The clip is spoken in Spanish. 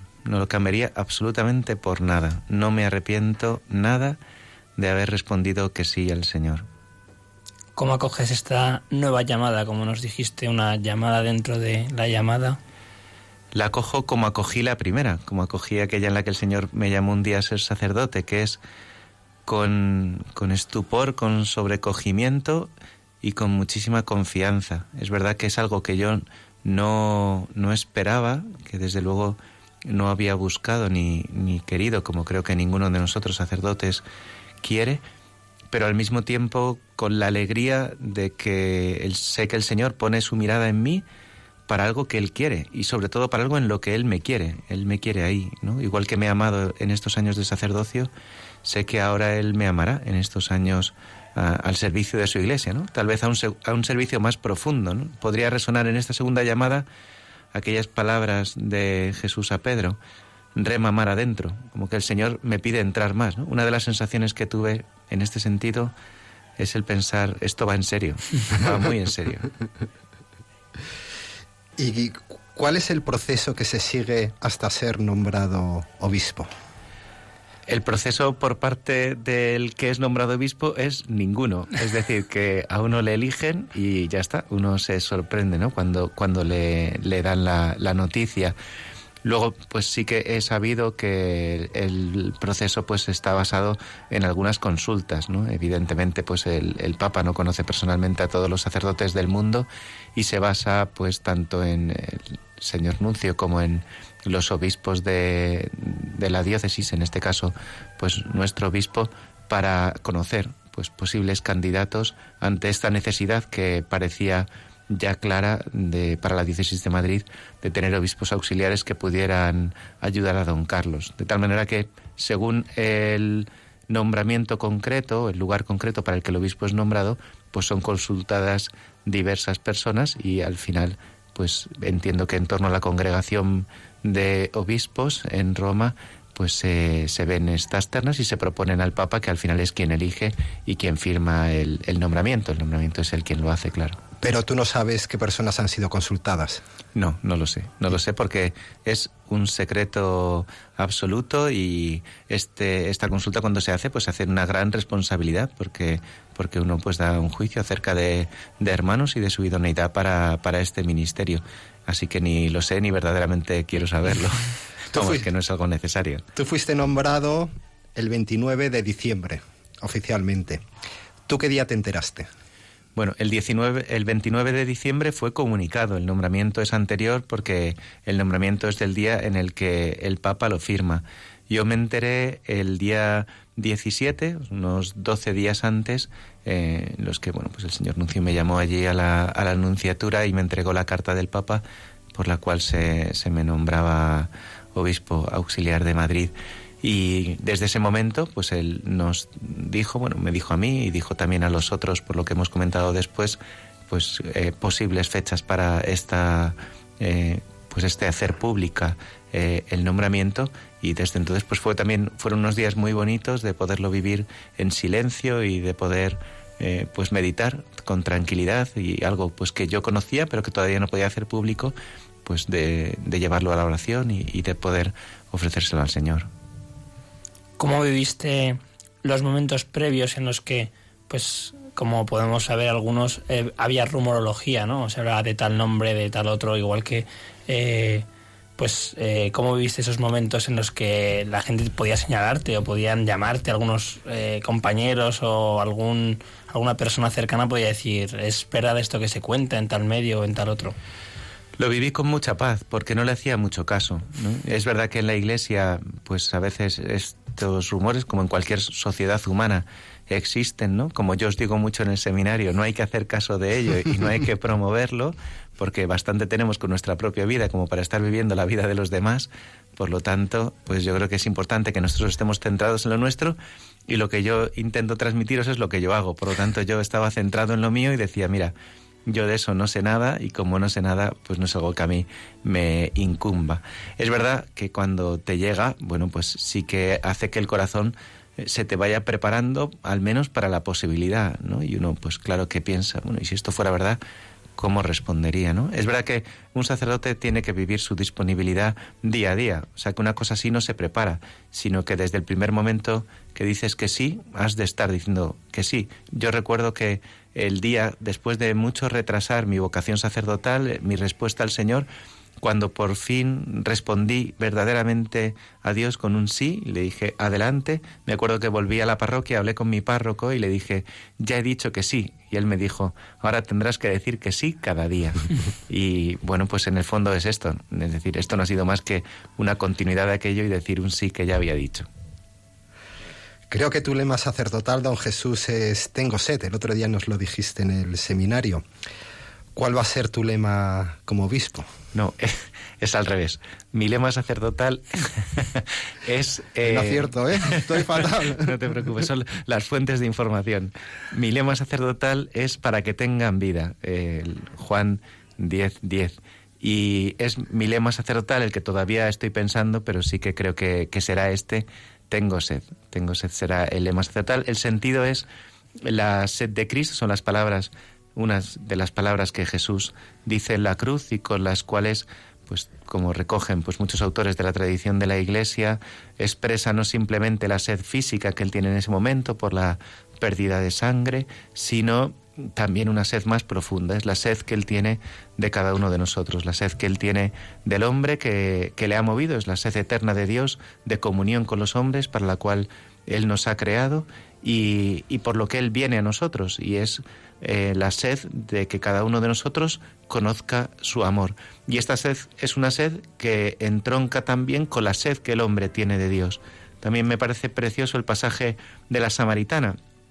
no lo cambiaría absolutamente por nada. No me arrepiento nada de haber respondido que sí al Señor. ¿Cómo acoges esta nueva llamada, como nos dijiste, una llamada dentro de la llamada? La acojo como acogí la primera, como acogí aquella en la que el Señor me llamó un día a ser sacerdote, que es con, estupor, con sobrecogimiento y con muchísima confianza. Es verdad que es algo que yo no, no esperaba, que desde luego no había buscado ni, ni querido, como creo que ninguno de nosotros sacerdotes quiere, pero al mismo tiempo con la alegría de que sé que el Señor pone su mirada en mí para algo que Él quiere y sobre todo para algo en lo que Él me quiere. Él me quiere ahí, ¿no? Igual que me ha amado en estos años de sacerdocio, sé que ahora Él me amará en estos años al servicio de su iglesia, ¿no? Tal vez a un, a un servicio más profundo, ¿no? Podría resonar en esta segunda llamada aquellas palabras de Jesús a Pedro, rema mar adentro, como que el Señor me pide entrar más. Una de las sensaciones que tuve en este sentido es el pensar, esto va en serio, va muy en serio. ¿Y cuál es el proceso que se sigue hasta ser nombrado obispo? El proceso por parte del que es nombrado obispo es ninguno. Es decir, que a uno le eligen y ya está. Uno se sorprende ¿no? cuando, cuando le, le dan la, la noticia. Luego, pues sí que he sabido que el proceso pues está basado en algunas consultas, ¿no? Evidentemente, pues el, el, Papa no conoce personalmente a todos los sacerdotes del mundo y se basa pues tanto en el señor Nuncio como en los obispos de, de la diócesis, en este caso, pues nuestro obispo, para conocer pues posibles candidatos ante esta necesidad que parecía ya clara de, para la diócesis de Madrid de tener obispos auxiliares que pudieran ayudar a don Carlos. De tal manera que, según el nombramiento concreto, el lugar concreto para el que el obispo es nombrado, pues son consultadas diversas personas y al final, pues entiendo que en torno a la congregación de obispos en Roma, pues se ven estas ternas y se proponen al Papa, que al final es quien elige y quien firma el, el nombramiento. El nombramiento es el quien lo hace, claro. Pero tú no sabes qué personas han sido consultadas. No, no lo sé. No lo sé porque es un secreto absoluto y este, esta consulta cuando se hace, pues se hace una gran responsabilidad porque, porque uno pues da un juicio acerca de, de hermanos y de su idoneidad para, para este ministerio. Así que ni lo sé ni verdaderamente quiero saberlo. Como es que no es algo necesario. Tú fuiste nombrado el 29 de diciembre, oficialmente. ¿Tú qué día te enteraste? Bueno, el, 19, el 29 de diciembre fue comunicado. El nombramiento es anterior porque el nombramiento es del día en el que el Papa lo firma. Yo me enteré el día 17, unos 12 días antes, eh, en los que bueno, pues el señor Nuncio me llamó allí a la, a la Nunciatura y me entregó la carta del Papa por la cual se, se me nombraba obispo auxiliar de Madrid. Y desde ese momento, pues él nos dijo, bueno, me dijo a mí y dijo también a los otros, por lo que hemos comentado después, pues eh, posibles fechas para esta, eh, pues este hacer pública eh, el nombramiento y desde entonces pues fue también fueron unos días muy bonitos de poderlo vivir en silencio y de poder pues meditar con tranquilidad y algo pues que yo conocía pero que todavía no podía hacer público pues de, de llevarlo a la oración y, y de poder ofrecérselo al Señor. ¿Cómo viviste los momentos previos en los que, pues, como podemos saber algunos, eh, había rumorología, ¿no? Se hablaba de tal nombre, de tal otro, igual que, eh, pues, eh, ¿cómo viviste esos momentos en los que la gente podía señalarte o podían llamarte, algunos eh, compañeros o algún, alguna persona cercana podía decir, espera de esto que se cuenta en tal medio o en tal otro? Lo viví con mucha paz porque no le hacía mucho caso. ¿no? Es verdad que en la iglesia, pues a veces estos rumores, como en cualquier sociedad humana, existen, ¿no? Como yo os digo mucho en el seminario, no hay que hacer caso de ello y no hay que promoverlo porque bastante tenemos con nuestra propia vida como para estar viviendo la vida de los demás. Por lo tanto, pues yo creo que es importante que nosotros estemos centrados en lo nuestro y lo que yo intento transmitiros es lo que yo hago. Por lo tanto, yo estaba centrado en lo mío y decía, mira, yo de eso no sé nada y como no sé nada, pues no es algo que a mí me incumba. Es verdad que cuando te llega, bueno, pues sí que hace que el corazón eh, se te vaya preparando al menos para la posibilidad, ¿no? Y uno, pues claro que piensa, bueno, y si esto fuera verdad, ¿cómo respondería, no? Es verdad que un sacerdote tiene que vivir su disponibilidad día a día, o sea que una cosa así no se prepara, sino que desde el primer momento que dices que sí, has de estar diciendo que sí. Yo recuerdo que el día después de mucho retrasar mi vocación sacerdotal, eh, mi respuesta al Señor, cuando por fin respondí verdaderamente a Dios con un sí, le dije, adelante, me acuerdo que volví a la parroquia, hablé con mi párroco y le dije, ya he dicho que sí. Y él me dijo, ahora tendrás que decir que sí cada día. y bueno, pues en el fondo es esto, es decir, esto no ha sido más que una continuidad de aquello y decir un sí que ya había dicho. Creo que tu lema sacerdotal, don Jesús, es Tengo sed. El otro día nos lo dijiste en el seminario. ¿Cuál va a ser tu lema como obispo? No, es al revés. Mi lema sacerdotal es... Eh... No cierto, ¿eh? Estoy fatal. no te preocupes, son las fuentes de información. Mi lema sacerdotal es para que tengan vida. Eh, Juan 10, 10. Y es mi lema sacerdotal el que todavía estoy pensando, pero sí que creo que, que será este. Tengo sed. Tengo sed será el lema sacerdotal. El sentido es la sed de Cristo, son las palabras unas de las palabras que Jesús dice en la cruz y con las cuales pues como recogen pues muchos autores de la tradición de la Iglesia expresa no simplemente la sed física que él tiene en ese momento por la pérdida de sangre, sino también una sed más profunda, es la sed que él tiene de cada uno de nosotros, la sed que él tiene del hombre que, que le ha movido, es la sed eterna de Dios, de comunión con los hombres, para la cual él nos ha creado y, y por lo que él viene a nosotros, y es eh, la sed de que cada uno de nosotros conozca su amor. Y esta sed es una sed que entronca también con la sed que el hombre tiene de Dios. También me parece precioso el pasaje de la samaritana,